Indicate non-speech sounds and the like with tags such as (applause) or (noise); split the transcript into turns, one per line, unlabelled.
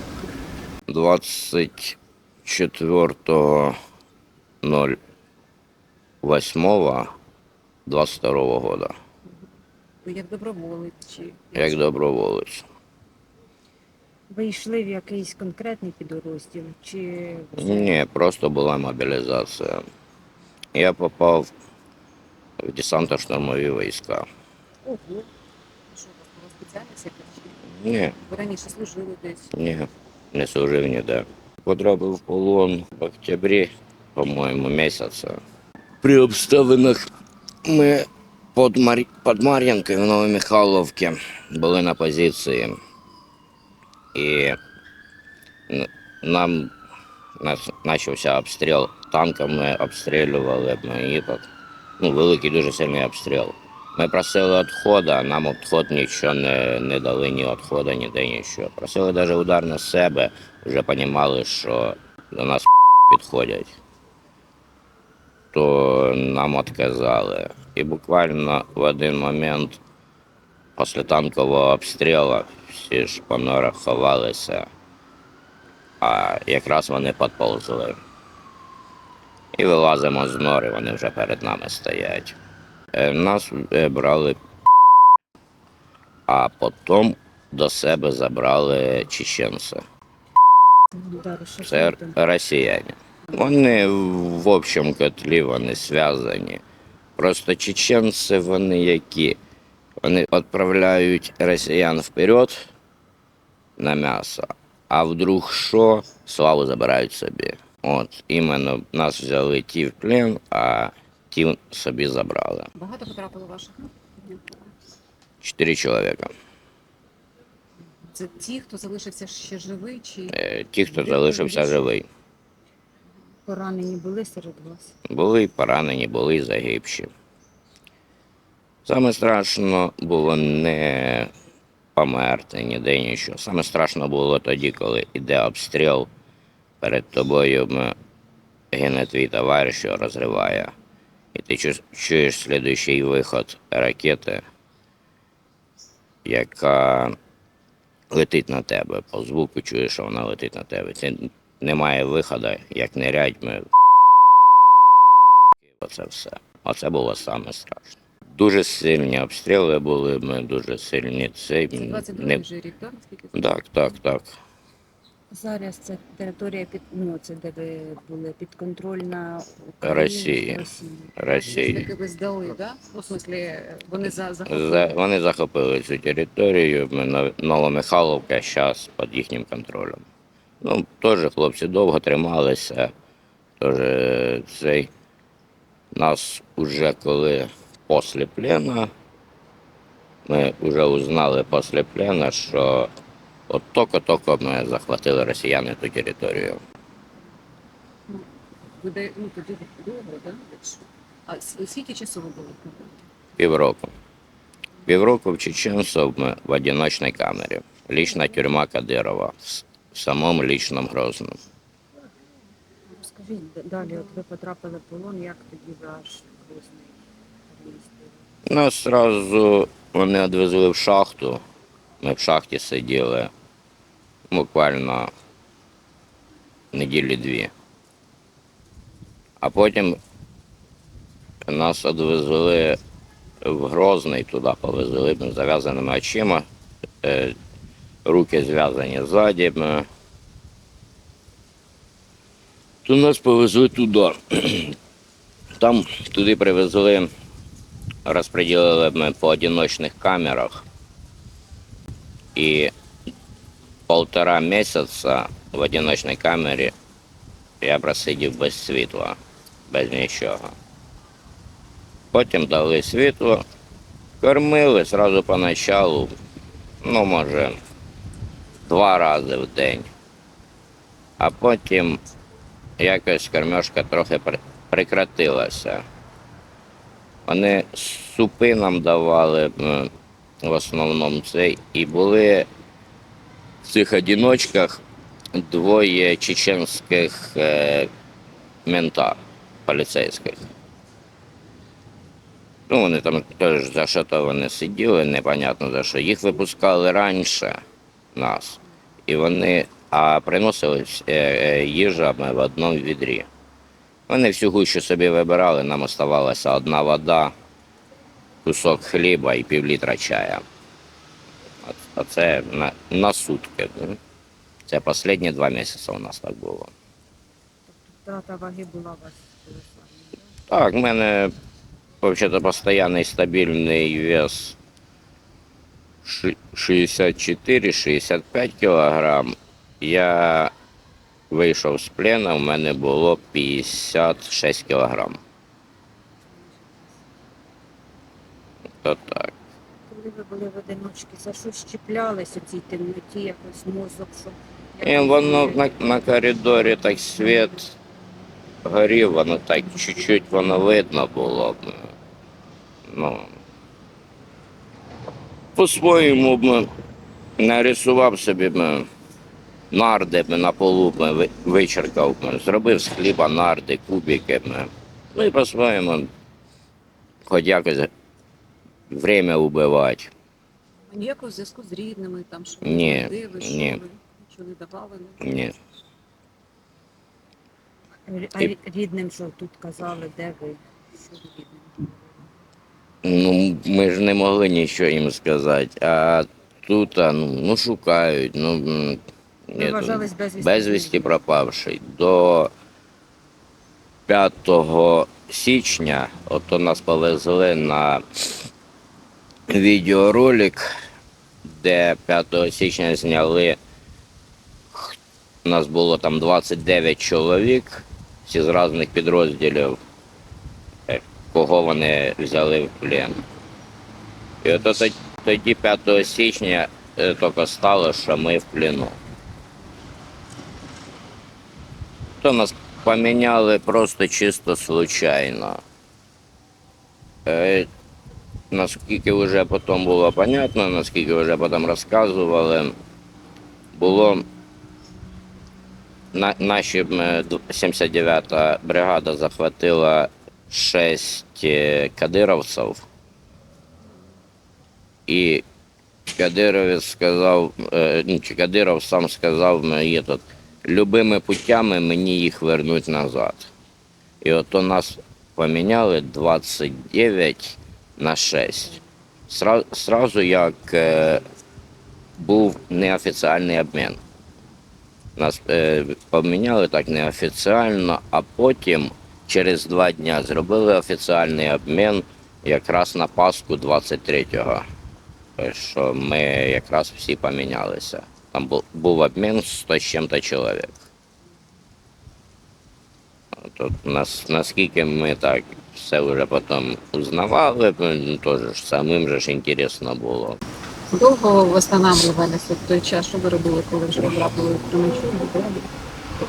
24.08 22 года,
Ви як доброволець чи
як доброволець.
Ви йшли в якийсь конкретний підрозділ? Чи
Ні, просто була мобілізація. Я попав в десантно-штурмові війська.
Ого. Що у вас була спеціальність?
Ні,
Ви раніше служили десь?
ні, не служив ніде. Потрапив в полон в октябрі, по-моєму, місяця. При обставинах ми під, Мар... під Мар'янкою в Новомихайловці були на позиції. І нам почався обстріл. Танками обстрілювали. Ну, великий дуже сильний обстріл. Ми просили відходу, а нам відход нічого не, не дали, ні відходу, ніде нічого. Просили навіть удар на себе, вже розуміли, що до нас підходять. То нам відказали. І буквально в один момент після танкового обстрілу всі ж по норах ховалися, а якраз вони підползли. І вилазимо з нори, вони вже перед нами стоять. Е, Нас брали, а потім до себе забрали?
Що
Це росіяни. Вони в общому котлі вони зв'язані. Просто чеченці вони які? Вони відправляють росіян вперед на м'ясо, а вдруг що, славу забирають собі. От іменно нас взяли ті в плен, а ті собі забрали.
Багато потрапило ваших?
Чотири чоловіка.
Це ті, хто залишився ще живий, чи
Е, Ті, хто залишився живий.
Поранені були серед вас?
Були й поранені, були й загибші. Саме страшно було не померти ніде нічого. Саме страшно було тоді, коли йде обстріл перед тобою гине твій товариш, що розриває. Ти чу- чуєш слідуючий виход ракети, яка летить на тебе. По звуку чуєш, що вона летить на тебе. Це немає виходу, як нирять ми Оце все. Оце було саме страшне. Дуже сильні обстріли були, ми дуже сильні. Це
22
не...
рік, так?
Так, так, так.
Зараз це територія під ну це де ви були підконтрольна Україні,
Росії.
Росії.
Росії.
таки ви здали, так? Ну, в смислі, вони за
За...
захопили.
Вони захопили цю територію. Ми на- Новомихайловка зараз під їхнім контролем. Ну, теж хлопці довго трималися. Теж цей нас уже коли після плена, ми вже узнали після плена, що от тільки-тільки ми захватили росіяни ту територію.
Ну, тоді довго, так? А скільки часу ви були?
Півроку. Півроку в чеченців ми в одиночній камері. Лічна тюрма Кадирова в самому лічному Грозному.
Скажіть далі, от ви потрапили в полон, як тоді ваш грозний виїзд?
Нас одразу вони відвезли в шахту. Ми в шахті сиділи буквально неділі дві. А потім нас відвезли в Грозний, туди повезли ми зав'язаними очима, е, руки зв'язані ззаді. То нас повезли туди. (clears throat) Там туди привезли розподілили ми по одиночних камерах. І полтора місяця в одиночній камері я просидів без світла, без нічого. Потім дали світло, кормили зразу поначалу, ну, може, два рази в день. А потім якось кормежка трохи прекратилася. Вони супи нам давали в основному це. І були в цих одиночках двоє чеченських е, мента поліцейських. Ну, вони там теж за що вони сиділи, непонятно за що. Їх випускали раніше, нас. І вони а приносили е, е, їжами в одному відрі. Вони всю гущу собі вибирали, нам оставалася одна вода, кусок хліба і півлітра чая. А- це на, на сутки. Це останні два місяці у нас так було.
Втрата ваги була у вас.
Так, в мене взагалі постійний стабільний вес 64-65 кілограм. Я вийшов з плена, в мене було 56 кілограм. То так.
Коли ви були в одиночці, за що щеплялись у цій темноті, якось мозок, щоб...
І воно на, на коридорі так світ горів, воно так чуть-чуть воно видно було. б. Ну, по-своєму б нарисував собі б нарди б на полу б вичеркав, б, зробив з хліба нарди, кубики. б. Ну і по-своєму, хоч якось время убивати.
Ніякого зв'язку з рідними, там, що
Ні,
ви ви, що
ні.
ви, нічого не давали. не-
Ні.
А рі- рідним, що тут казали, де ви? Що ви рідним?
Ну, ми ж не могли нічого їм сказати. А тут а, ну, ну шукають. Ну, м,
Ви
ні,
вважались безвісти?
безвісті пропавший. До 5 січня ото нас повезли на відеоролик, де 5 січня зняли. У нас було там 29 чоловік, всі з різних підрозділів, е, кого вони взяли в плен. І от тоді- тоді 5 січня е, тільки стало, що ми в плену. То нас поміняли просто чисто случайно. Е, наскільки вже потім було понятно, наскільки вже потім розказували, було на, наші 79-та бригада захватила 6 кадировців. І Кадировець сказав, е, ну, чи Кадиров сам сказав мені тут, любими путями мені їх вернуть назад. І ото нас поміняли 29 на 6. Сра- Сразу як е, був неофіціальний обмін. Нас е, поміняли так неофіціально, а потім через два дні зробили офіціальний обмін якраз на Пасху 23-го. Е, Що ми якраз всі помінялися. Там був обмін 100 з чим-то чоловік. Тут нас, наскільки ми так все вже потім узнавали, ну, теж ж самим же ж інтересно було.
Довго восстанавливалися в той час, що ви робили, коли вже потрапили в Кременчук.